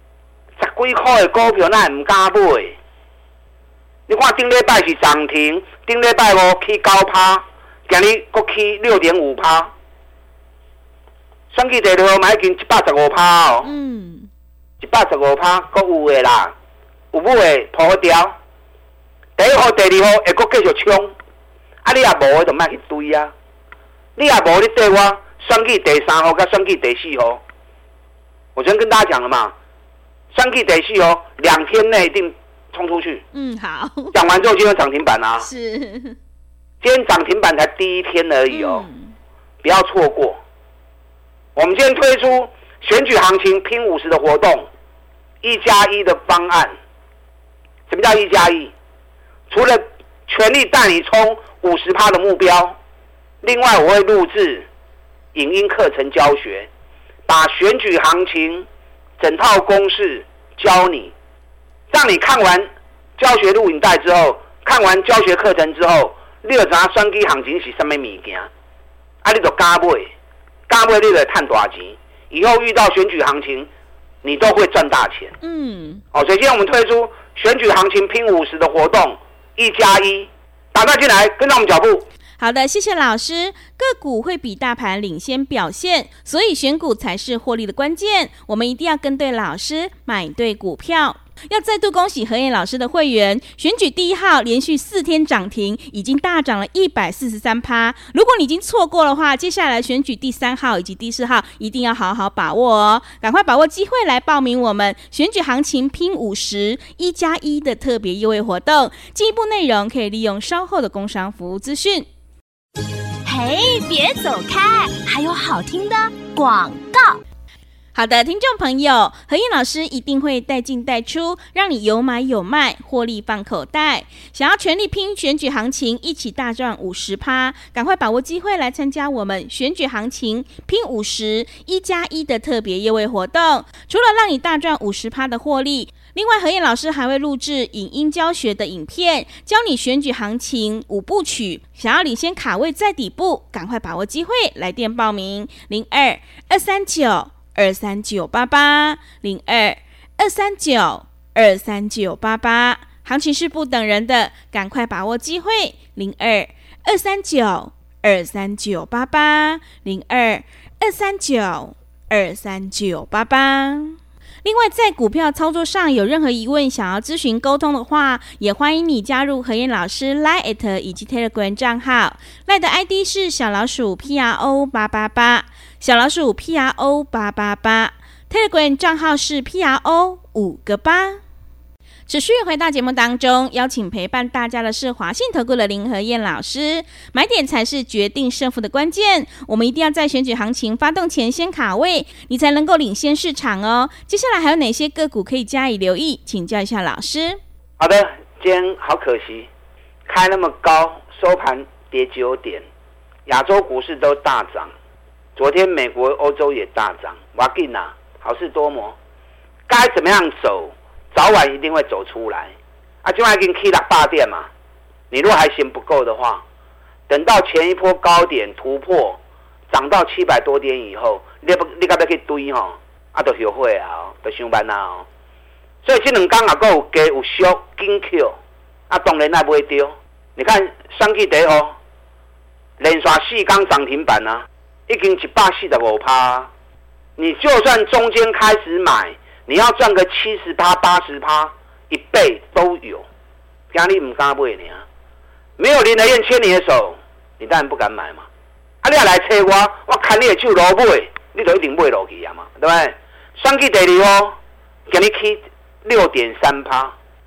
十几块的股票，那也唔敢买。你看顶礼拜是涨停，顶礼拜五起九趴，今日搁起六点五趴。选举第二号买已经一百十五趴哦。嗯。一百十五趴，搁有诶啦，有无诶破掉？第一号、第二号会搁继续冲，啊你也无就卖去堆啊。你也无你对我选举第三号跟选举第四号，我昨天跟大家讲了嘛。三 K 得续哦，两天内一定冲出去。嗯，好。讲完之后，就天涨停板啊。是。今天涨停板才第一天而已哦，嗯、不要错过。我们今天推出选举行情拼五十的活动，一加一的方案。什么叫一加一？除了全力带你冲五十趴的目标，另外我会录制影音课程教学，把选举行情。整套公式教你，让你看完教学录影带之后，看完教学课程之后，你就知道选举行情是什么物件，啊，你就加买，加买你就赚大钱，以后遇到选举行情，你都会赚大钱。嗯，好，首先我们推出选举行情拼五十的活动，一加一，打开进来，跟上我们脚步。好的，谢谢老师。个股会比大盘领先表现，所以选股才是获利的关键。我们一定要跟对老师，买对股票。要再度恭喜何燕老师的会员，选举第一号连续四天涨停，已经大涨了一百四十三趴。如果你已经错过的话，接下来选举第三号以及第四号一定要好好把握哦，赶快把握机会来报名我们选举行情拼五十一加一的特别优惠活动。进一步内容可以利用稍后的工商服务资讯。嘿，别走开，还有好听的广告。好的，听众朋友，何燕老师一定会带进带出，让你有买有卖，获利放口袋。想要全力拼选举行情，一起大赚五十趴，赶快把握机会来参加我们选举行情拼五十一加一的特别优惠活动。除了让你大赚五十趴的获利，另外何燕老师还会录制影音教学的影片，教你选举行情五部曲。想要领先卡位在底部，赶快把握机会来电报名零二二三九。二三九八八零二二三九二三九八八，行情是不等人的，赶快把握机会。零二二三九二三九八八零二二三九二三九八八。另外，在股票操作上有任何疑问，想要咨询沟通的话，也欢迎你加入何燕老师 Line@ 以及 Telegram 账号。Line 的 ID 是小老鼠 P R O 八八八。小老鼠 P R O 八八八，Telegram 账号是 P R O 五个八。持续回到节目当中，邀请陪伴大家的是华信投顾的林和燕老师。买点才是决定胜负的关键，我们一定要在选举行情发动前先卡位，你才能够领先市场哦。接下来还有哪些个股可以加以留意？请教一下老师。好的，今天好可惜，开那么高，收盘跌九点，亚洲股市都大涨。昨天美国、欧洲也大涨，哇劲呐，好事多磨，该怎么样走，早晚一定会走出来。啊，今晚给你 K 了八点嘛，你如果还嫌不够的话，等到前一波高点突破，涨到七百多点以后，你不你该不要去堆哈？啊，都学会啊，都上班啊哦。所以这两天啊，够有给有小金 Q，啊，当然那不会丢。你看上期第哦，连刷四刚涨停板啊。已经一百四十五趴，你就算中间开始买，你要赚个七十趴、八十趴，一倍都有。压力唔敢买你啊，没有林和彦牵你的手，你当然不敢买嘛。啊，你要来催我，我看你的手落买，你就一定买落去啊嘛，对不对？上期第二哦，给你起六点三趴，